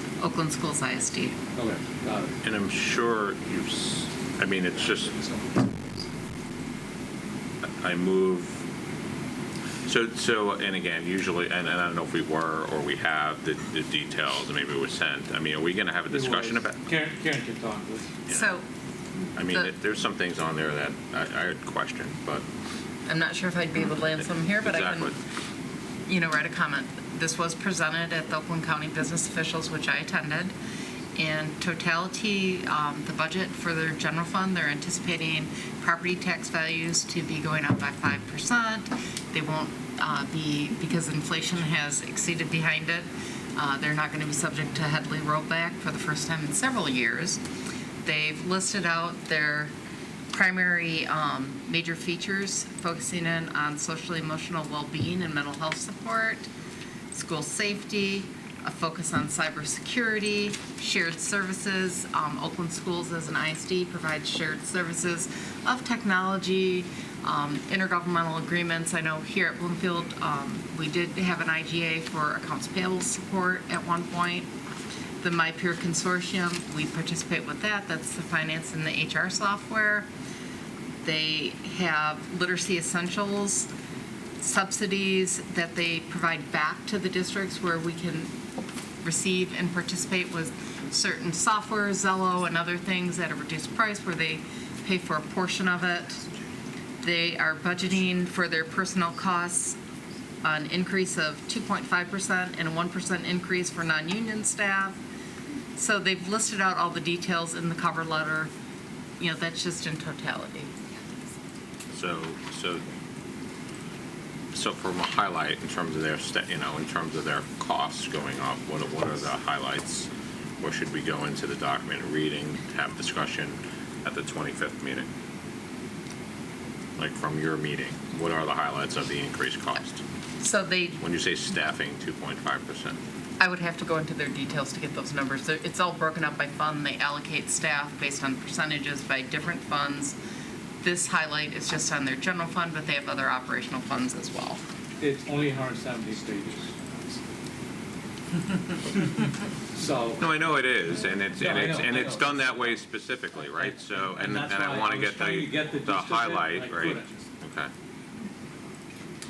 Oakland Schools ISD. Okay, got it. And I'm sure you've, s- I mean, it's just, I move, so, so, and again, usually, and and I don't know if we were or we have the, the details, and maybe it was sent. I mean, are we going to have a discussion about? Karen, Karen can talk to us. Yeah. So I mean, the- there- there's some things on there that I, I would question, but. I'm not sure if I'd be able to land some here, but I Exactly. can, you know, write a comment. This was presented at the Oakland County Business Officials, which I attended. In totality, um, the budget for their general fund, they're anticipating property tax values to be going up by 5%. They won't uh, be, because inflation has exceeded behind it, uh, they're not going to be subject to Headley rollback for the first time in several years. They've listed out their primary um, major features, focusing in on social emotional well-being and mental health support, school safety, a focus on cybersecurity, shared services. Um, Oakland Schools as an ISD provides shared services of technology, um, intergovernmental agreements. I know here at Bloomfield, um, we did have an IGA for accounts payable support at one point the My Peer Consortium, we participate with that. That's the finance and the HR software. They have literacy essentials subsidies that they provide back to the districts where we can receive and participate with certain software, Zello and other things at a reduced price where they pay for a portion of it. They are budgeting for their personnel costs an increase of 2.5% and a 1% increase for non-union staff. So they've listed out all the details in the cover letter. You know, that's just in totality. So, so, so from a highlight in terms of their, sta- you know, in terms of their costs going up, what are, what are the highlights? Or should we go into the document reading, have discussion at the 25th meeting? Like from your meeting, what are the highlights of the increased cost? So they, When you say staffing 2.5%? I would have to go into their details to get those numbers. They're- It's all broken up by fund. They allocate staff based on percentages by different funds. This highlight is just on their general fund, but they have other operational funds as well. It's only 170 pages. So, No, I know it is, and it's, No, and I it's, know, and I it's know. done that way specifically, right? So, and, And and that's why I I want to was get trying to get the, the the gist of it, I highlight, right? couldn't. Okay.